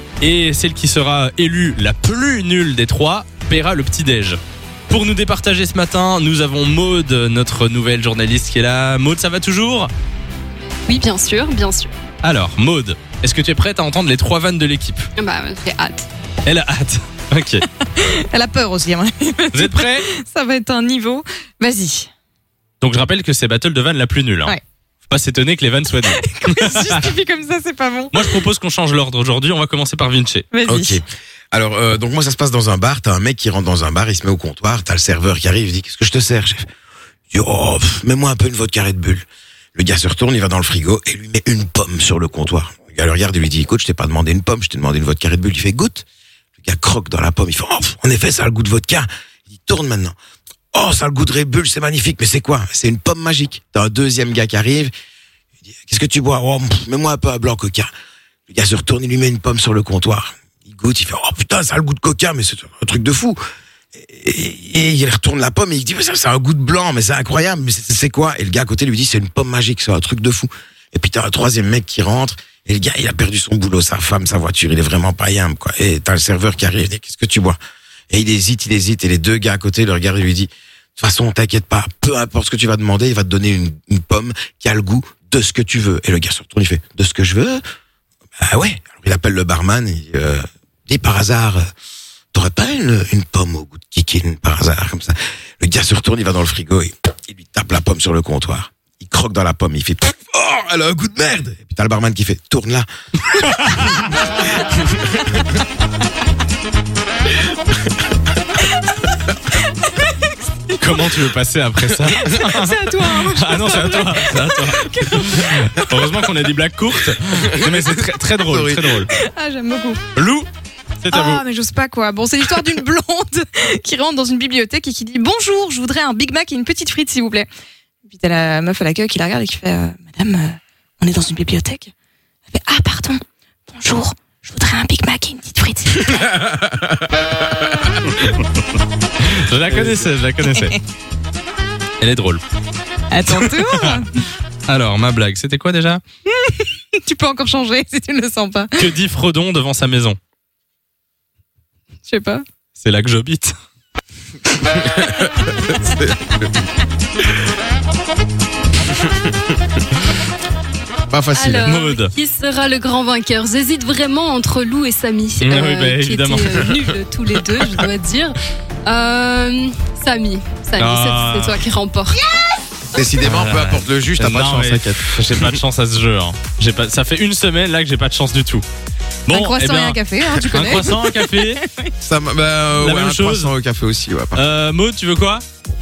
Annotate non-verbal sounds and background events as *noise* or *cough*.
Et celle qui sera élue la plus nulle des trois paiera le petit-déj. Pour nous départager ce matin, nous avons Maude, notre nouvelle journaliste qui est là. Maude, ça va toujours Oui, bien sûr, bien sûr. Alors, Maude, est-ce que tu es prête à entendre les trois vannes de l'équipe Ah Bah, j'ai hâte. Elle a hâte. *laughs* Ok. Elle a peur aussi, hein. *laughs* Vous êtes prêts ça va être un niveau. Vas-y. Donc je rappelle que c'est battle de vannes la plus nulle. Hein. Ouais. Faut pas s'étonner que les vannes soient nulles. Justifie comme ça, c'est pas bon. Moi, je propose qu'on change l'ordre aujourd'hui. On va commencer par Vinci. Vas-y. Ok. Alors, euh, donc moi, ça se passe dans un bar. T'as un mec qui rentre dans un bar, il se met au comptoir. T'as le serveur qui arrive, il dit Qu'est-ce que je te sers, chef Il dit Oh, pff, mets-moi un peu une vodka Red Bull. Le gars se retourne, il va dans le frigo et lui met une pomme sur le comptoir. Le gars le regarde et lui dit Écoute, je t'ai pas demandé une pomme, je t'ai demandé une vodka Red Bull. Il fait Goûte. Le gars croque dans la pomme. Il fait Oh, pff, en effet, ça a le goût de vodka. Il dit Tourne maintenant. Oh, ça a le goût de Red Bull, c'est magnifique. Mais c'est quoi C'est une pomme magique. T'as un deuxième gars qui arrive. Il dit Qu'est-ce que tu bois Oh, pff, mets-moi un peu un blanc coca. Le gars se retourne, il lui met une pomme sur le comptoir. Il goûte, il fait Oh putain, ça a le goût de coca, mais c'est un truc de fou. Et, et il retourne la pomme et il dit Mais ça, ça a un goût de blanc, mais c'est incroyable, mais c'est c'est quoi Et le gars à côté lui dit C'est une pomme magique, c'est un truc de fou. Et puis t'as un troisième mec qui rentre, et le gars, il a perdu son boulot, sa femme, sa voiture, il est vraiment pas yam, quoi. Et t'as le serveur qui arrive, il dit Qu'est-ce que tu bois Et il hésite, il hésite, et les deux gars à côté le regardent et lui dit De toute façon, t'inquiète pas, peu importe ce que tu vas demander, il va te donner une, une pomme qui a le goût de ce que tu veux. Et le gars se retourne, il fait De ce que je veux ah ouais Alors, Il appelle le barman, il dit, euh, Dis, par hasard, euh, t'aurais pas une, une pomme au goût de kikine, par hasard, comme ça Le gars se retourne, il va dans le frigo et il lui tape la pomme sur le comptoir. Il croque dans la pomme, il fait Pff, Oh, elle a un goût de merde Et puis t'as le barman qui fait Tourne-la Comment tu veux passer après *laughs* ça C'est à toi. hein. Ah non, c'est à toi. c'est à toi. Heureusement qu'on a des blagues courtes. Non, mais c'est très, très drôle, très drôle. Ah, j'aime beaucoup. Lou, c'est à Ah, vous. mais j'ose pas quoi. Bon, c'est l'histoire d'une blonde *laughs* qui rentre dans une bibliothèque et qui dit Bonjour, je voudrais un Big Mac et une petite frite, s'il vous plaît. Et puis t'as la meuf à l'accueil qui la regarde et qui fait euh, Madame, euh, on est dans une bibliothèque Elle fait Ah, pardon, bonjour, je voudrais un Big Mac et une petite frite. s'il vous plaît. Je la connaissais, je la *laughs* connaissais. Elle est drôle. À ton tour. Alors, ma blague, c'était quoi déjà *laughs* tu peux encore changer si tu ne le sens pas. Que dit Frodon devant sa maison Je sais pas. C'est là que j'habite. Pas facile. Alors, Maude. qui sera le grand vainqueur J'hésite vraiment entre Lou et Samy. Ah oui, bah, qui évidemment. étaient, euh, nuls tous les deux, je dois dire. Euh, Samy, Samy, Ah. c'est- c'est toi qui remporte. Décidément, peu importe le juge, t'as pas de Non, chance, mais t'inquiète. J'ai pas de chance à ce jeu. hein. J'ai pas... Ça fait une semaine là que j'ai pas de chance du tout. un croissant eh ben, et un café, hein, tu un connais. croissant, un café. Ça, m'a- bah, euh, La ouais, même un chose. croissant au café aussi, ouais. Pas Euh, Maud, tu veux quoi